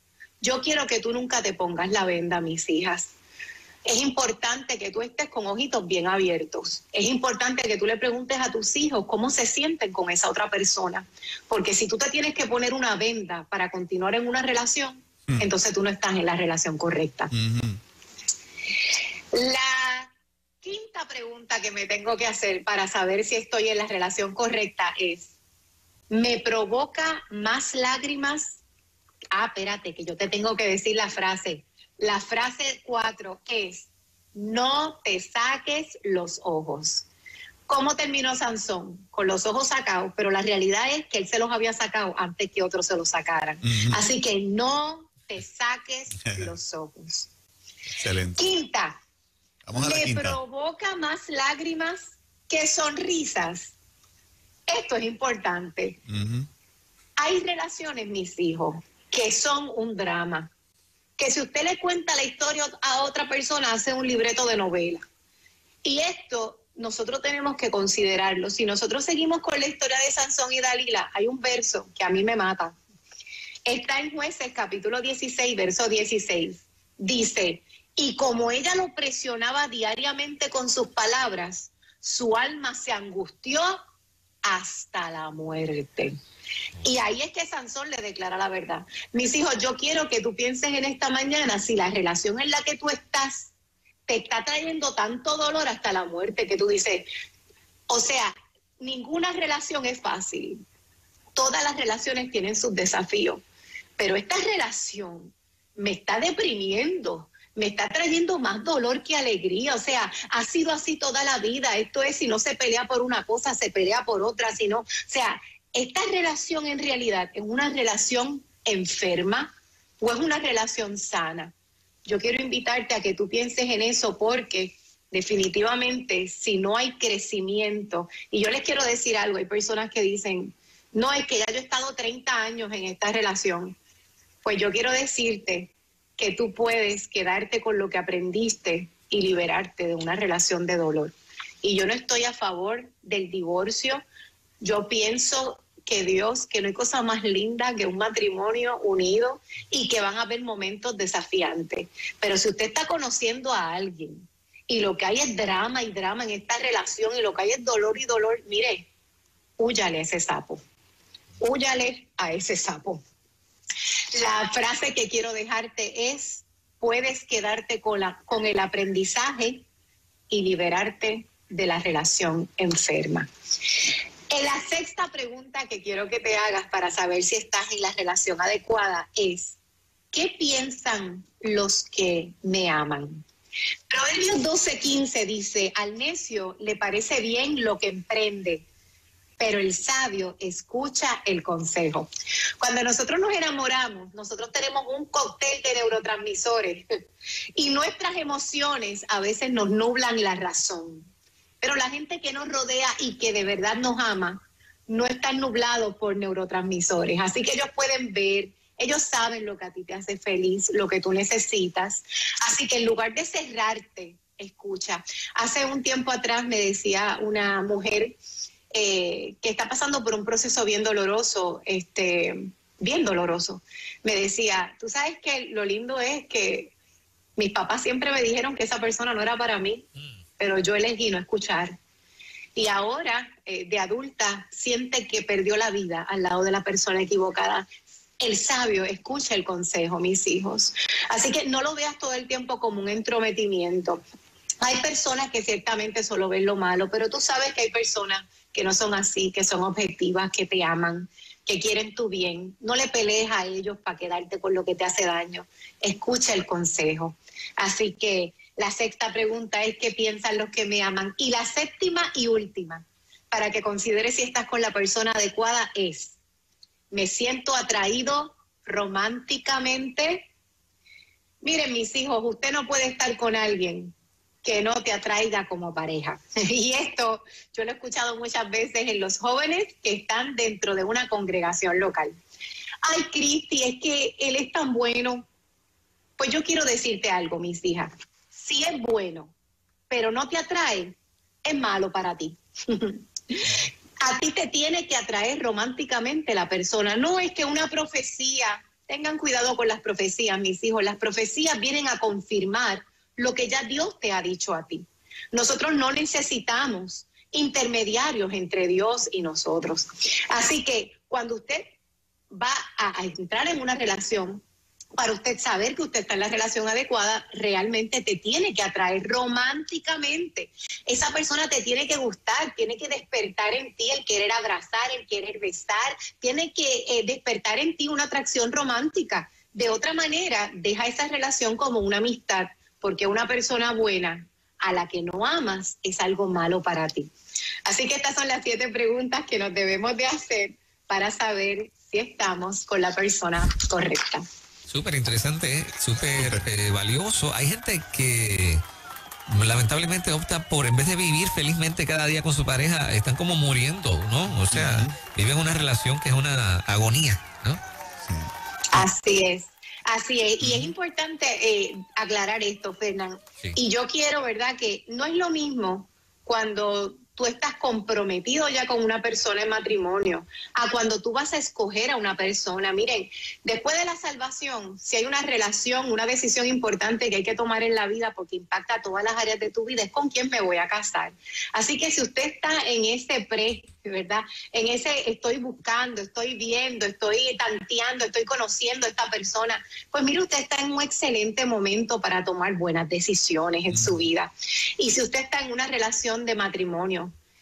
yo quiero que tú nunca te pongas la venda, mis hijas. Es importante que tú estés con ojitos bien abiertos. Es importante que tú le preguntes a tus hijos cómo se sienten con esa otra persona. Porque si tú te tienes que poner una venda para continuar en una relación, Hmm. entonces tú no estás en la relación correcta. La quinta pregunta que me tengo que hacer para saber si estoy en la relación correcta es, ¿me provoca más lágrimas? Ah, espérate, que yo te tengo que decir la frase. La frase cuatro es, no te saques los ojos. ¿Cómo terminó Sansón? Con los ojos sacados, pero la realidad es que él se los había sacado antes que otros se los sacaran. Así que no te saques los ojos. Excelente. Quinta, Vamos a la me quinta. provoca más lágrimas que sonrisas. Esto es importante. Hay relaciones, mis hijos, que son un drama. Que si usted le cuenta la historia a otra persona, hace un libreto de novela. Y esto nosotros tenemos que considerarlo. Si nosotros seguimos con la historia de Sansón y Dalila, hay un verso que a mí me mata. Está en jueces capítulo 16, verso 16. Dice, y como ella lo presionaba diariamente con sus palabras, su alma se angustió hasta la muerte. Y ahí es que Sansón le declara la verdad. Mis hijos, yo quiero que tú pienses en esta mañana si la relación en la que tú estás te está trayendo tanto dolor hasta la muerte que tú dices, o sea, ninguna relación es fácil. Todas las relaciones tienen sus desafíos, pero esta relación me está deprimiendo, me está trayendo más dolor que alegría. O sea, ha sido así toda la vida. Esto es, si no se pelea por una cosa, se pelea por otra. Si no, o sea, esta relación en realidad es una relación enferma o es una relación sana. Yo quiero invitarte a que tú pienses en eso porque definitivamente si no hay crecimiento, y yo les quiero decir algo, hay personas que dicen, no, es que ya yo he estado 30 años en esta relación, pues yo quiero decirte que tú puedes quedarte con lo que aprendiste y liberarte de una relación de dolor. Y yo no estoy a favor del divorcio, yo pienso que Dios, que no hay cosa más linda que un matrimonio unido y que van a haber momentos desafiantes. Pero si usted está conociendo a alguien y lo que hay es drama y drama en esta relación y lo que hay es dolor y dolor, mire, huyale a ese sapo, huyale a ese sapo. La frase que quiero dejarte es, puedes quedarte con, la, con el aprendizaje y liberarte de la relación enferma. En la sexta pregunta que quiero que te hagas para saber si estás en la relación adecuada es, ¿qué piensan los que me aman? Proverbios 12:15 dice, al necio le parece bien lo que emprende, pero el sabio escucha el consejo. Cuando nosotros nos enamoramos, nosotros tenemos un cóctel de neurotransmisores y nuestras emociones a veces nos nublan la razón. Pero la gente que nos rodea y que de verdad nos ama, no están nublados por neurotransmisores. Así que ellos pueden ver, ellos saben lo que a ti te hace feliz, lo que tú necesitas. Así que en lugar de cerrarte, escucha. Hace un tiempo atrás me decía una mujer eh, que está pasando por un proceso bien doloroso, este, bien doloroso. Me decía, tú sabes que lo lindo es que mis papás siempre me dijeron que esa persona no era para mí. Mm pero yo elegí no escuchar. Y ahora, eh, de adulta, siente que perdió la vida al lado de la persona equivocada. El sabio escucha el consejo, mis hijos. Así que no lo veas todo el tiempo como un entrometimiento. Hay personas que ciertamente solo ven lo malo, pero tú sabes que hay personas que no son así, que son objetivas, que te aman, que quieren tu bien. No le pelees a ellos para quedarte con lo que te hace daño. Escucha el consejo. Así que la sexta pregunta es qué piensan los que me aman. Y la séptima y última, para que consideres si estás con la persona adecuada, es, ¿me siento atraído románticamente? Miren, mis hijos, usted no puede estar con alguien que no te atraiga como pareja. Y esto yo lo he escuchado muchas veces en los jóvenes que están dentro de una congregación local. Ay, Cristi, es que él es tan bueno. Pues yo quiero decirte algo, mis hijas si es bueno, pero no te atrae, es malo para ti. a ti te tiene que atraer románticamente la persona. No es que una profecía, tengan cuidado con las profecías, mis hijos, las profecías vienen a confirmar lo que ya Dios te ha dicho a ti. Nosotros no necesitamos intermediarios entre Dios y nosotros. Así que cuando usted va a, entrar en una relación, para usted saber que usted está en la relación adecuada, realmente te tiene que atraer románticamente. Esa persona te tiene que gustar, tiene que despertar en ti el querer abrazar, el querer besar, tiene que eh, despertar en ti una atracción romántica. De otra manera, deja esa relación como una amistad, porque una persona buena a la que no amas es algo malo para ti. Así que estas son las siete preguntas que nos debemos de hacer para saber si estamos con la persona correcta. Súper interesante, súper eh, valioso. Hay gente que lamentablemente opta por, en vez de vivir felizmente cada día con su pareja, están como muriendo, ¿no? O sea, viven una relación que es una agonía, ¿no? Así es. Así es, y es importante eh, aclarar esto, Fernando. Y yo quiero, ¿verdad?, que no es lo mismo cuando tú estás comprometido ya con una persona en matrimonio, a cuando tú vas a escoger a una persona. Miren, después de la salvación, si hay una relación, una decisión importante que hay que tomar en la vida porque impacta todas las áreas de tu vida, es con quién me voy a casar. Así que si usted está en ese pre, ¿verdad? En ese estoy buscando, estoy viendo, estoy tanteando, estoy conociendo a esta persona, pues mire, usted está en un excelente momento para tomar buenas decisiones en su vida. Y si usted está en una relación de matrimonio,